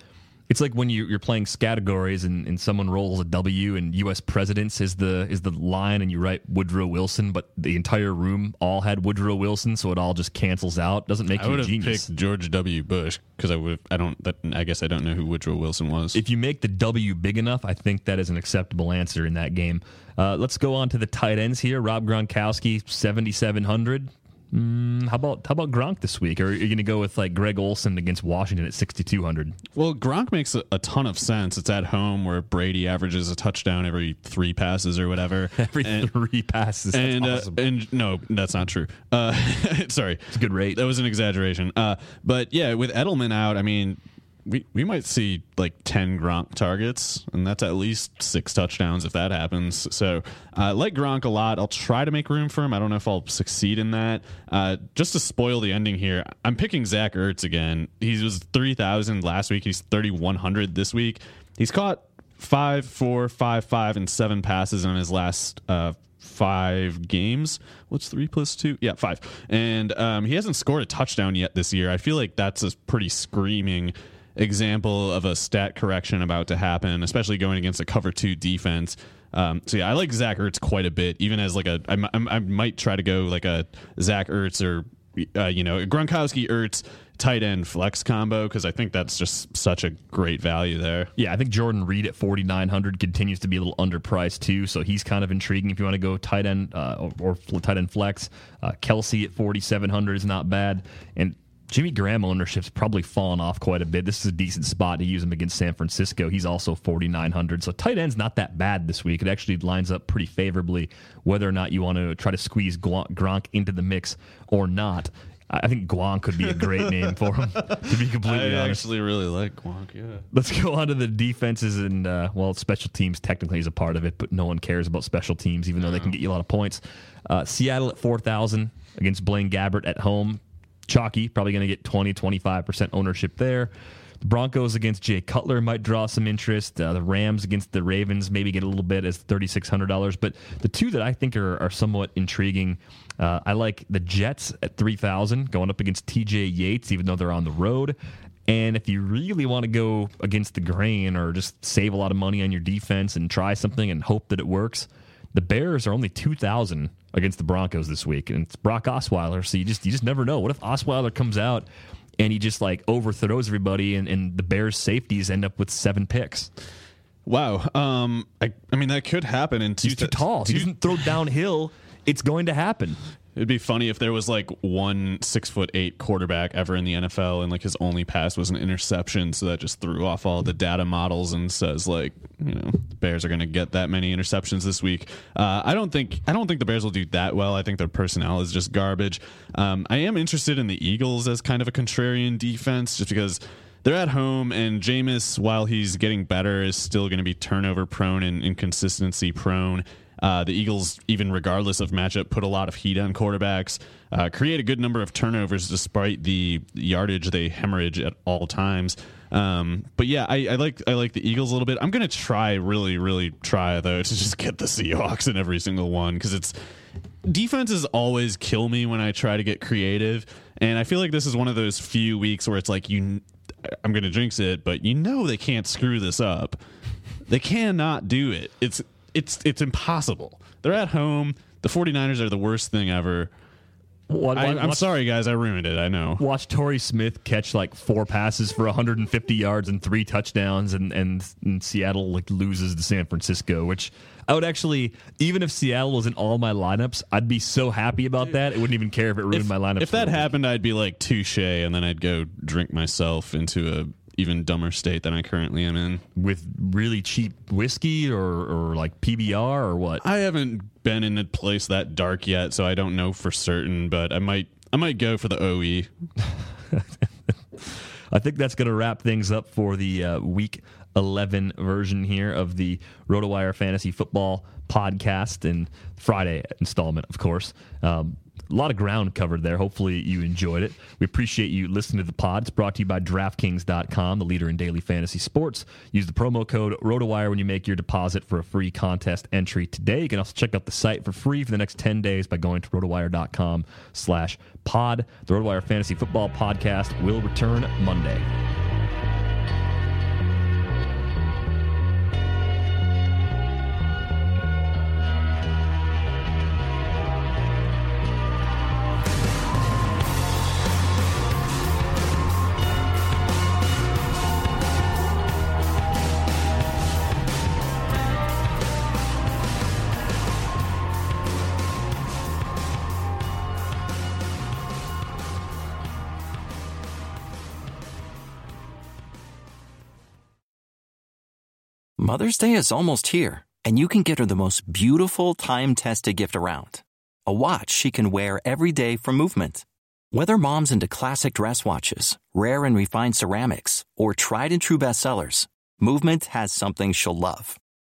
it's like when you, you're playing categories and, and someone rolls a W and U.S. presidents is the is the line and you write Woodrow Wilson, but the entire room all had Woodrow Wilson, so it all just cancels out. Doesn't make I you would a have genius. picked George W. Bush because I would. I don't. That, I guess I don't know who Woodrow Wilson was. If you make the W big enough, I think that is an acceptable answer in that game. Uh, let's go on to the tight ends here. Rob Gronkowski, seventy seven hundred. Mm, how about how about Gronk this week? Or are you going to go with like Greg Olsen against Washington at sixty two hundred? Well, Gronk makes a, a ton of sense. It's at home where Brady averages a touchdown every three passes or whatever. Every and, three passes, that's and awesome. uh, and no, that's not true. Uh, sorry, it's a good rate. That was an exaggeration. Uh, but yeah, with Edelman out, I mean, we we might see like ten Gronk targets, and that's at least six touchdowns if that happens. So, uh, like Gronk a lot. I'll try to make room for him. I don't know if I'll succeed in that. Uh, just to spoil the ending here, I'm picking Zach Ertz again. He was three thousand last week. He's thirty one hundred this week. He's caught five, four, five, five, and seven passes in his last uh, five games. What's three plus two? Yeah, five. And um, he hasn't scored a touchdown yet this year. I feel like that's a pretty screaming example of a stat correction about to happen, especially going against a cover two defense. Um, so yeah, I like Zach Ertz quite a bit, even as like a I, I, I might try to go like a Zach Ertz or uh, you know Gronkowski Ertz tight end flex combo because I think that's just such a great value there. Yeah, I think Jordan Reed at 4,900 continues to be a little underpriced too, so he's kind of intriguing if you want to go tight end uh, or, or tight end flex. Uh, Kelce at 4,700 is not bad, and Jimmy Graham ownership's probably fallen off quite a bit. This is a decent spot to use him against San Francisco. He's also 4,900. So tight end's not that bad this week. It actually lines up pretty favorably whether or not you want to try to squeeze Gronk into the mix or not. I think Guan could be a great name for him, to be completely I honest. actually really like Gronk. Yeah. Let's go on to the defenses and uh, well, special teams technically is a part of it, but no one cares about special teams, even though they can get you a lot of points. Uh, Seattle at four thousand against Blaine Gabbert at home. Chalky probably going to get 20, 25 percent ownership there. The Broncos against Jay Cutler might draw some interest. Uh, the Rams against the Ravens maybe get a little bit as thirty six hundred dollars. But the two that I think are, are somewhat intriguing, uh, I like the Jets at three thousand going up against T.J. Yates, even though they're on the road. And if you really want to go against the grain or just save a lot of money on your defense and try something and hope that it works, the Bears are only two thousand against the Broncos this week, and it's Brock Osweiler. So you just you just never know. What if Osweiler comes out and he just like overthrows everybody, and, and the Bears safeties end up with seven picks? Wow. Um. I. I mean, that could happen And. He's too tall. If he doesn't throw downhill. It's going to happen. It'd be funny if there was like one six foot eight quarterback ever in the NFL and like his only pass was an interception, so that just threw off all the data models and says like you know the Bears are going to get that many interceptions this week. Uh, I don't think I don't think the Bears will do that well. I think their personnel is just garbage. Um, I am interested in the Eagles as kind of a contrarian defense, just because they're at home and Jameis, while he's getting better, is still going to be turnover prone and inconsistency prone. Uh, the Eagles, even regardless of matchup, put a lot of heat on quarterbacks, uh, create a good number of turnovers despite the yardage they hemorrhage at all times. Um, but yeah, I, I like I like the Eagles a little bit. I'm gonna try really, really try though to just get the Seahawks in every single one because it's defenses always kill me when I try to get creative, and I feel like this is one of those few weeks where it's like you, I'm gonna jinx it, but you know they can't screw this up. They cannot do it. It's it's it's impossible. They're at home. The 49ers are the worst thing ever. What, I, watch- sorry, guys. I ruined it. I know. Watch Torrey Smith catch like four passes for 150 yards and three touchdowns, and, and, and Seattle like loses to San Francisco, which I would actually, even if Seattle was in all my lineups, I'd be so happy about that. It wouldn't even care if it ruined If, my lineup. if that happened, I'd be like touche, and then I'd go drink myself into a even dumber state than I currently am in. with really cheap whiskey or, or like PBR or what? I haven't been in a place that dark yet, so I don't know for certain, but I might I might go for the. OE. I think that's going to wrap things up for the uh, week 11 version here of the RotoWire Fantasy Football podcast and Friday installment, of course. Um, a lot of ground covered there. Hopefully, you enjoyed it. We appreciate you listening to the pod. It's brought to you by DraftKings.com, the leader in daily fantasy sports. Use the promo code ROTOWIRE when you make your deposit for a free contest entry today. You can also check out the site for free for the next 10 days by going to ROTOWIRE.com slash pod. The RotoWire Fantasy Football Podcast will return Monday. Mother's Day is almost here, and you can get her the most beautiful time tested gift around a watch she can wear every day from Movement. Whether mom's into classic dress watches, rare and refined ceramics, or tried and true bestsellers, Movement has something she'll love.